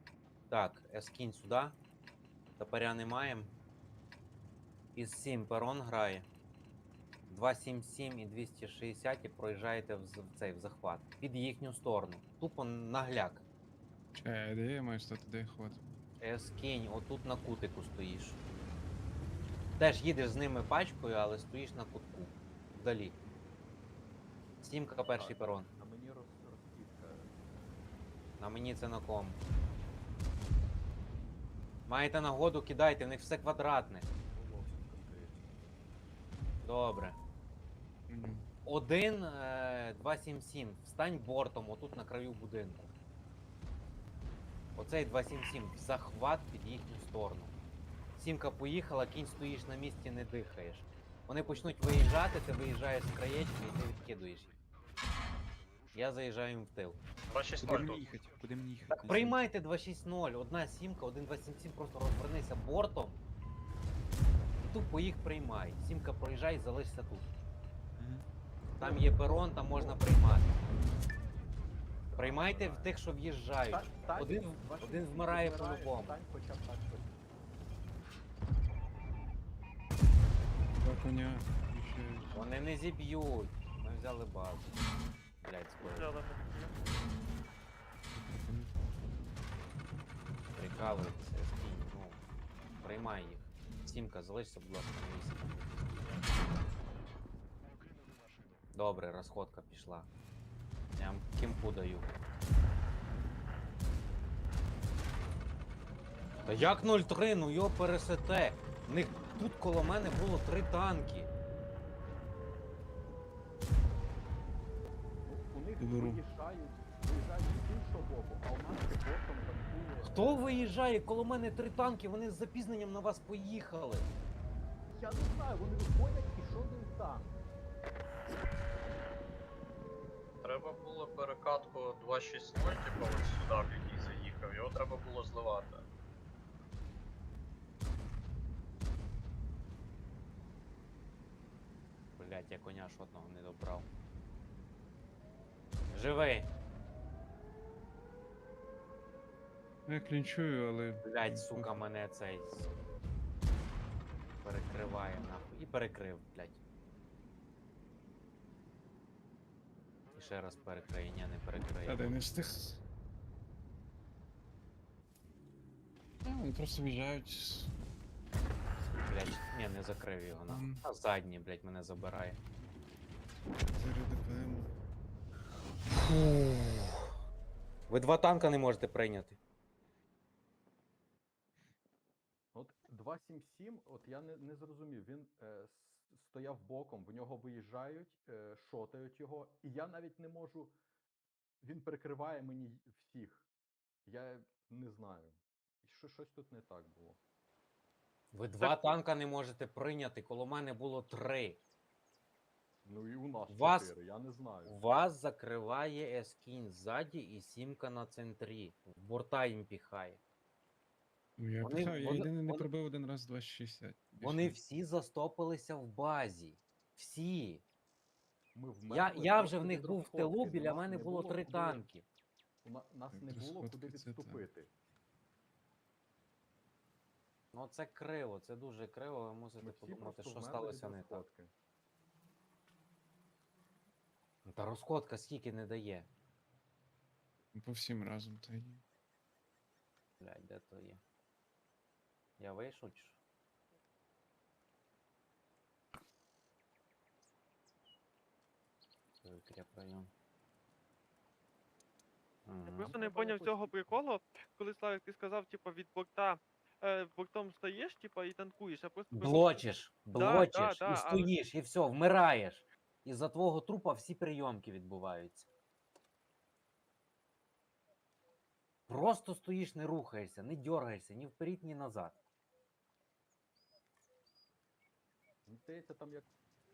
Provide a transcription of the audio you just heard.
Так, ескінь сюди. Топоря не маємо. Із 7 перон грає. 277 і 260 і проїжджаєте в, з- в цей в захват. Під їхню сторону. Тупо нагляк. Чекай, а де я маю стати, де я хват? Ескінь, отут на кутику стоїш. Теж їдеш з ними пачкою, але стоїш на кутку. Вдалі. Сімка перший перон. А мені роз, розкидка. На мені це на ком. Маєте нагоду, кидайте, в них все квадратне. Конкретно. Добре. Один, е, 277. Встань бортом, отут на краю будинку. Оцей 277. в Захват під їхню сторону. Сімка поїхала, кінь стоїш на місці, не дихаєш. Вони почнуть виїжджати, ти виїжджаєш з краєчки і ти відкидуєш їх. Я заїжджаю їм в тил. 260 Куди мені тут. їхати? Куди мені їхати? Так приймайте 260, одна сімка, один 277, просто розвернися бортом. І тупо їх приймай. Сімка проїжджай, залишся тут. Там є перон, там можна приймати. Приймайте в тих, що в'їжджають. Один ваші один вмирає вмирають, по-любому. Стань хоча б так. хоч. Два коня включають. Вони не зіб'ють. Ми взяли базу. Блять, скоро. Взяли ми такі. Прикалуються, скинь, ну. Приймай їх. Сімка, залишся, будь ласка, на місці. Добре, розходка пішла. Я вам кімпу даю. Та як 0-3, ну його пересете. В них тут коло мене було три танки. Ну, у них Беру. виїжджають, виїжджають з іншого боку, а у нас ще боком танкує. Хто виїжджає? Коло мене три танки, вони з запізненням на вас поїхали. Я не знаю, вони виходять і жоден танк. Треба було перекатку 260, типу от сюди, в який заїхав, його треба було зливати. Блять, я коня жодного не добрав. Живий! Я клінчую, але. Блять, сука, мене цей. Перекриває нахуй. І перекрив, блять. Ще раз перекриє, ні, не Та перекриє. де не встиг. А, вони просто в'їжджають. Блять, ні, не закрив його. Мгм. А задній, блять, мене забирає. 4 ДПМ. Ви два танка не можете прийняти. От 277, от я не, не зрозумів, він е, стояв боком, в нього виїжджають, е, шотають його, і я навіть не можу. Він перекриває мені всіх. Я не знаю. Що, щось тут не так було. Ви два танка не можете прийняти, коло мене було три. Ну і у нас Вас- чотири, я не знаю. Вас закриває ескінь ззаді і сімка на центрі. В борта їм піхає. Ну, я Вони- питаю, я вони- єдине не вони- пробив один раз 260. Вони всі застопилися в базі. Всі. Ми Я, вмерли я просто вже в них був в тилу, біля мене було три куди- танки. у на- Нас не було розходки куди це відступити. Ну це криво, це дуже криво. Ви мусите Ми всі подумати, просто що вмерли сталося не так. розходки. Та розходка скільки не дає. По всім разом та є. Блядь, де то є? Я вийшов чи що? Це укреп район. Я просто не поняв цього приколу, коли Славик ти сказав, типа, від борта, е, бортом стоїш, типа, і танкуєш, а просто Блочиш, да, блочиш, да, і але- стоїш, і все, вмираєш. І за твого трупа всі прийомки відбуваються. Просто стоїш, не рухаєшся, не дергаєшся ні вперед, ні назад. Мені здається, там як